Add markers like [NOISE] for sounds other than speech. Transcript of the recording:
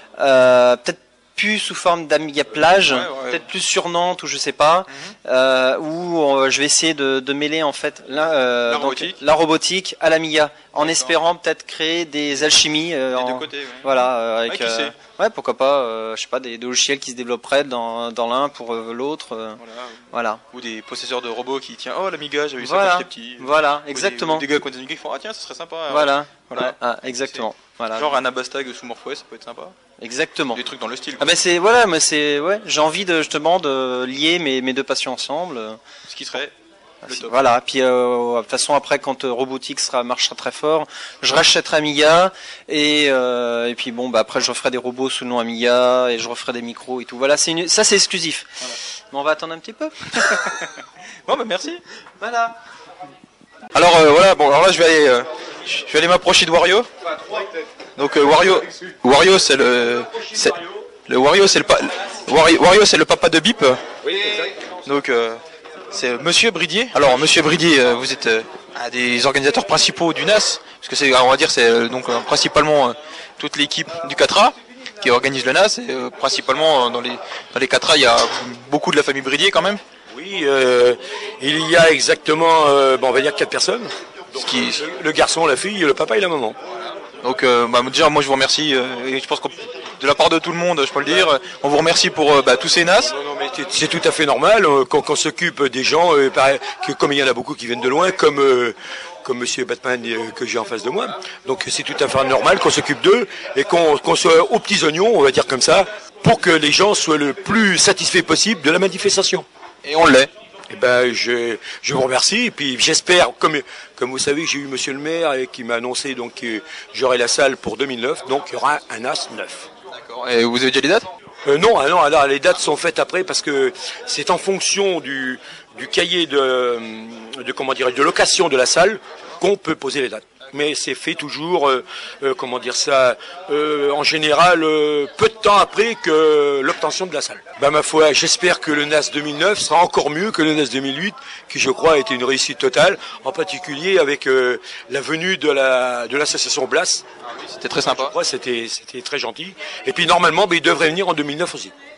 Euh, peut-être plus sous forme d'Amiga plage, peut-être plus sur Nantes ou je sais pas, Mhm. euh, où euh, je vais essayer de, de mêler en fait la, euh, La donc, robotique. la robotique à l'Amiga, en espérant peut-être créer des alchimies. euh, en- Voilà, euh, avec, Ouais, qui euh, sait. ouais, pourquoi pas, euh, je sais pas, des, des logiciels qui se développeraient dans, dans l'un pour euh, l'autre. euh, voilà. Ou des possesseurs de robots qui tiens oh l'Amiga j'avais eu Voilà. ça quand j'étais petit Voilà, Ou des- exactement. ou des, gars qui ont des Amiga qui font ah tiens ce serait sympa Voilà. Ouais. Ah, exactement. Voilà. genre un abastag sous Morphway ça peut être sympa exactement des trucs dans le style Ah ben c'est voilà, mais c'est ouais, j'ai envie de justement de lier mes, mes deux passions ensemble. euh, ce qui serait le top Voilà, puis euh, de toute façon après quand euh, Robotique sera marchera très fort, je rachèterai Amiga et euh, et puis bon bah après je referai des robots sous le nom Amiga et je referai des micros et tout. Voilà, c'est une- ça c'est exclusif. Mais on va attendre un petit peu. [LAUGHS] bon bah merci. Voilà. alors euh, voilà bon alors là je vais aller euh, je vais aller m'approcher de Wario donc euh, Wario Wario c'est le c'est- le Wario c'est le pa- Wario, Wario, c'est le papa de Bip euh, donc euh, c'est Monsieur Bridier alors Monsieur Bridier euh, vous êtes euh, un des organisateurs principaux du NAS parce que c'est on va dire c'est euh, donc euh, principalement euh, toute l'équipe du 4A qui organise le NAS et euh, principalement euh, dans les dans les 4A il y a beaucoup de la famille Bridier quand même Oui, euh, il y a exactement, euh, bon, on va dire quatre personnes. le garçon, la fille, le papa et la maman. Donc euh, bah, déjà moi je vous remercie euh, et je pense que de la part de tout le monde je peux le dire euh, on vous remercie pour euh, bah, tous ces NAS. C'est- C'est tout à fait normal euh, qu'on qu'on s'occupe des gens, euh, pareil, que, comme il y en a beaucoup qui viennent de loin, comme, euh, comme Monsieur Batman euh, que j'ai en face de moi. Donc c'est tout à fait normal qu'on s'occupe d'eux et qu'on qu'on soit aux petits oignons, on va dire comme ça, pour que les gens soient le plus satisfaits possible de la manifestation. Et on l'est. Eh ben, je, je vous remercie et puis j'espère, comme, comme vous savez, j'ai eu Monsieur le maire et qui m'a annoncé donc que j'aurai la salle pour 2009, donc il y aura un as neuf. Et vous avez déjà les dates Euh, non, ah non, alors les dates sont faites après parce que c'est en fonction du, du cahier de, euh, de comment dirais de location de la salle qu'on peut poser les dates. Mais c'est fait toujours, euh, euh, comment dire ça, euh, en général euh, peu de temps après que l'obtention de la salle. Bah ma foi, j'espère que le NAS 2009 sera encore mieux que le NAS 2008, qui je crois a été une réussite totale, en particulier avec euh, la venue de la de l'association Blas. Ah C'était très sympa. Je crois que c'était c'était très gentil. Et puis normalement, bah, il devrait venir en 2009 aussi.